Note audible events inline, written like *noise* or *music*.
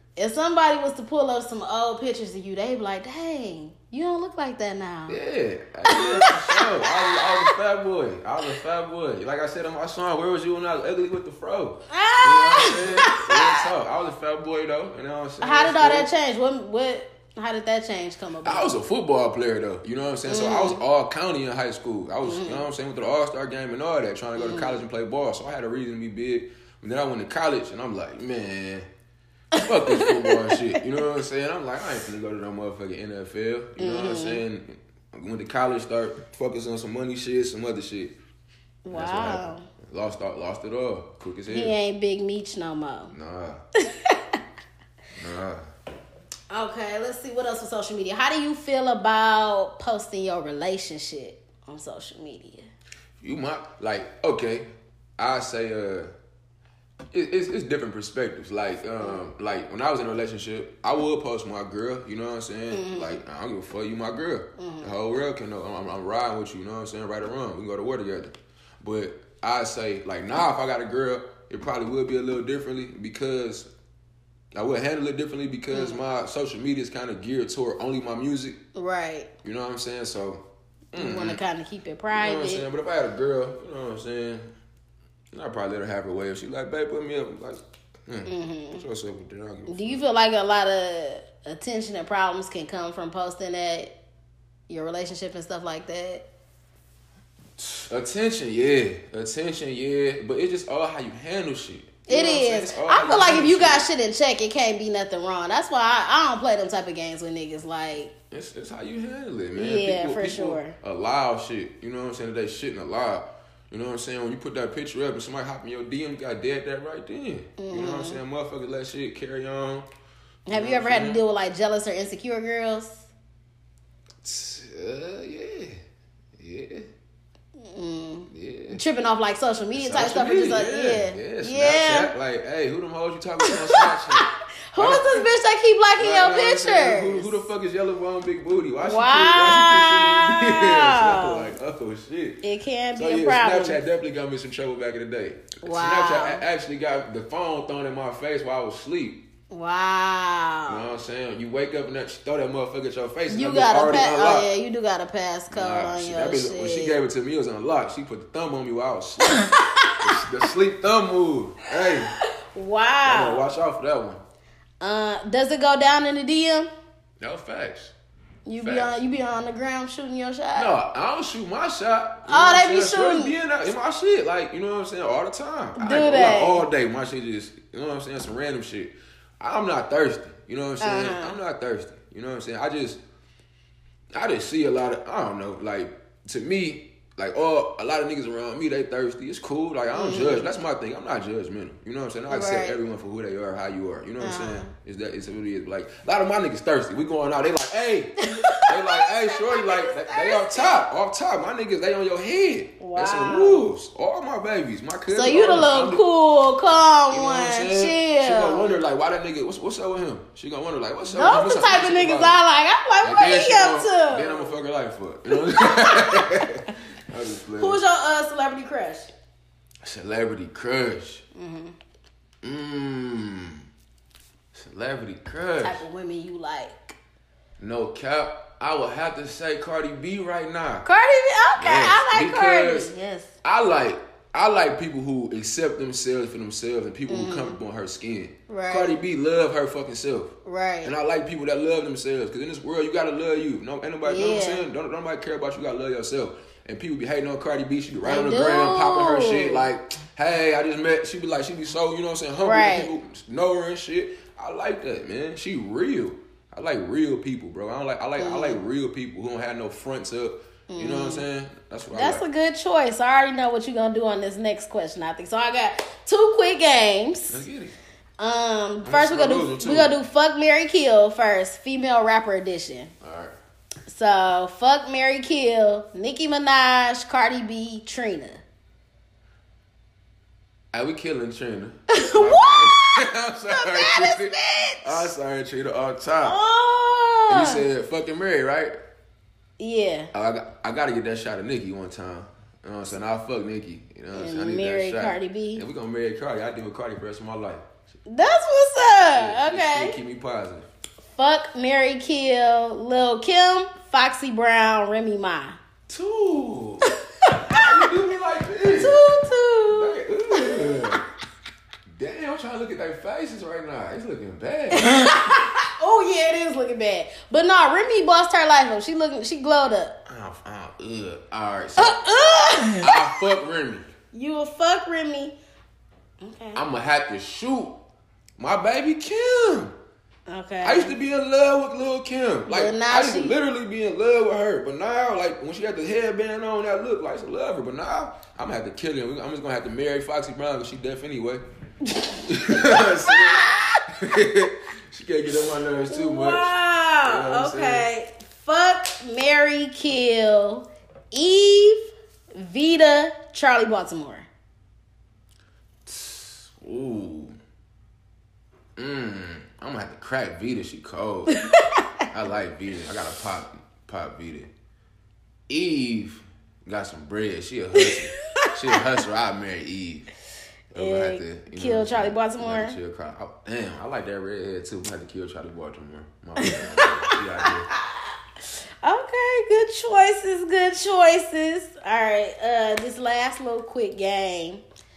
If somebody was to pull up some old pictures of you, they'd be like, "Dang, you don't look like that now." Yeah, yeah, for sure. I was, I was a fat boy. I was a fat boy. Like I said on my song, where was you when I was ugly with the fro? You know Ah! *laughs* what I'm saying? Real talk. I was a fat boy though. You know what I'm saying? How did all that Still- change? What what? How did that change come about? I was a football player though. You know what I'm saying? So I was all county in high school. I was, you know what I'm saying, went to the All Star game and all that, trying to go to college and play ball. So I had a reason to be big. But then I went to college and I'm like, man, fuck this football shit. You know what I'm saying? I'm like, I ain't finna go to no motherfucking NFL. You know what I'm saying? I went to college, start focusing on some money shit, some other shit. That's what wow. happened. Lost, all- lost it all. Quick as hell. He ain't Big Meech no more. Nah. nah. Okay, let's see what else for social media. How do you feel about posting your relationship on social media? You might like okay. I say uh, it, it's it's different perspectives. Like um, like when I was in a relationship, I would post my girl. You know what I'm saying? Like I don't give a fuck. You my girl. The whole world can know I'm, I'm riding with you. You know what I'm saying? Right or wrong, we can go to war together. But I say like now, if I got a girl, it probably would be a little differently because I would handle it differently because my social media is kind of geared toward only my music. Right. You know what I'm saying? So You want to kind of keep it private. Mm-hmm. you know what I'm saying? But if I had a girl, you know what I'm saying? and I'd probably let her have her Mm-hmm. way. If she like, babe, put me up. I'm like, hmm, what's up with that? I don't give a do you feel like a lot of attention and problems can come from posting that your relationship and stuff like that. Attention, yeah. Attention, yeah. But it's just all how you handle shit. It You know what I'm saying? is. It's all I how feel like if handle you got shit in check, it can't be nothing wrong. That's why I, I don't play them type of games with niggas. Like, It's, it's how you handle it, man. Yeah, for sure. Allow shit. You know what I'm saying? That shit and allow. You know what I'm saying? When you put that picture up and somebody hop in your DM, you got dead that right then. You know what Mm-hmm. I'm saying? Motherfucker, let shit carry on. have you ever had to deal with like jealous or insecure girls? Uh, yeah, yeah, yeah. Tripping off like social media type Social stuff. It's media, just like, yeah. yeah, Yeah. Snapchat, like, hey, who them hoes you talking about on *laughs* Snapchat? Who is this bitch that keep blocking Like, like I'm saying, your Who, pictures? who the fuck is yellow bone big booty? Why she *laughs* Wow. keep, why she keep sending me this? So, like, oh shit. It can So be a yeah, problem. Snapchat definitely got me some trouble back in the day. Wow. Snapchat a- actually got the phone thrown in my face while I was asleep. You know Wow. what I'm saying? You wake up and that throw that motherfucker at your face. And You that bitch got a already pass. unlocked. Oh yeah, you do got a passcode Nah, on shit, your that bitch- When she shit. gave it to me, it was unlocked. She put the thumb on me while I was asleep. *laughs* the, the sleep thumb move. Hey, I'm *laughs* gonna Wow. watch out for that one. Uh, does it go down in the DM? No facts. You be Facts. on you be on the ground shooting your shot. No, I don't shoot my shot. You Oh, know what they I'm be saying? Shorty shooting. be in that- in my shit, like you know what I'm saying, all the time. I Do ain't gonna lie, they? all day? My shit just, you know what I'm saying, some random shit. I'm not thirsty. You know what I'm saying. Uh-huh. I'm not thirsty. You know what I'm saying. I just, I just see a lot of, I don't know, like to me, like oh, a lot of niggas around me, they thirsty. It's cool. Like I don't judge. That's my thing. I'm not judgmental. You know what I'm saying. I accept Mm-hmm. Right. everyone for who they are, how you are. You know what I'm saying. Is that it's really is. Like a lot of my niggas thirsty. We going out. They like, hey, *laughs* they like, hey, shorty, like they, they on top, off top. My niggas, they on your head. That's Wow. some rules. All my babies, my cousins. So you the all them. I'm little cool, calm you know what one, I'm saying? She gonna chill. wonder like why that nigga what's what's up with him? She gonna wonder like what's up. with him? Those the What's up- type of what's niggas about him? I like. I'm like, And what then he she up gonna- to? Then I'm gonna fuck her life up. You know what I'm saying? *laughs* I'm just playing. Who's your uh, celebrity crush? Celebrity crush. Mm-hmm. Mmm. Celebrity crush. Type of women you like? No cap. I would have to say Cardi B right now. Cardi B. Okay, Yes, I like because- Cardi. Yes. I like I like people who accept themselves for themselves and people who comfortable in her skin. Right. Cardi B love her fucking self. Right. And I like people that love themselves because in this world you gotta love you. No, ain't nobody. know what Yeah. I'm saying? Don't, don't nobody care about you. You gotta love yourself. And people be hating on Cardi B. She be right They on the ground, popping her do. shit like, "Hey, I just met." She be like, she be so you know what I'm saying. Humble Right. people know her and shit. I like that man. She real. I like real people, bro. I don't like I like I like real people who don't have no fronts up. You know what I'm saying? That's what Mm. That's I a like. good choice. I already know what you're gonna do on this next question. I think so. I got two quick games. Let's get it. Um, first we gonna start do losing, we too. gonna do fuck Mary Kill first, female rapper edition. All right. So fuck Mary Kill, Nicki Minaj, Cardi B, Trina. *laughs* Hey, we *laughs* killing Trina. *laughs* what? I'm sorry, *laughs* baddest Trina. bitch! I'm sorry, Trina. All time. Oh. You said fucking Mary, right? yeah. I, got- I gotta get that shot of Nikki one time. You know what I'm saying? I'll fuck Nikki. You know what I'm saying? I And need marry that shot. Cardi B. And we gonna marry Cardi. I deal with Cardi for the rest of my life. That's what's up. She Okay. keep me positive. Fuck Mary Kill, Lil Kim, Foxy Brown, Remy Ma. *laughs* Two. *laughs* Why you do me like this? Toot toot. Like, ugh. Damn, I'm trying to look at their faces right now. It's looking bad. *laughs* Oh yeah, it is looking bad. But no, Remy bossed her life up. She looking, she glowed up. Oh, oh, ugh. All right, so Ugh. I fuck Remy. you will fuck Remy. Okay. I'm gonna have to shoot my baby Kim. Okay. I used to be in love with Lil Kim. Like But now I used to she- literally be in love with her. But now, like when she had the headband on, that look like I used to love her. But now I'm gonna have to kill her. I'm just gonna have to marry Foxy Brown because she deaf anyway. *laughs* she can't get on my nerves too much. You know what Wow. I'm okay. Fuck Mary Kill. Eve, Vita, Charlie Baltimore. Ooh. Mmm. I'm gonna have to crack Vita. She *laughs* cold. I like Vita. I gotta pop pop Vita. Eve got some bread. She a hustler. she a hustler. I marry Eve. I'm gonna Yeah, have to, you know kill Charlie what I'm saying? I'm gonna have to Baltimore. chill, cry. Oh, damn, I like that redhead too. I'm gonna have to kill Charlie Baltimore. *laughs* My bad. She out here. Okay, good choices, good choices. All right, uh, this last little quick game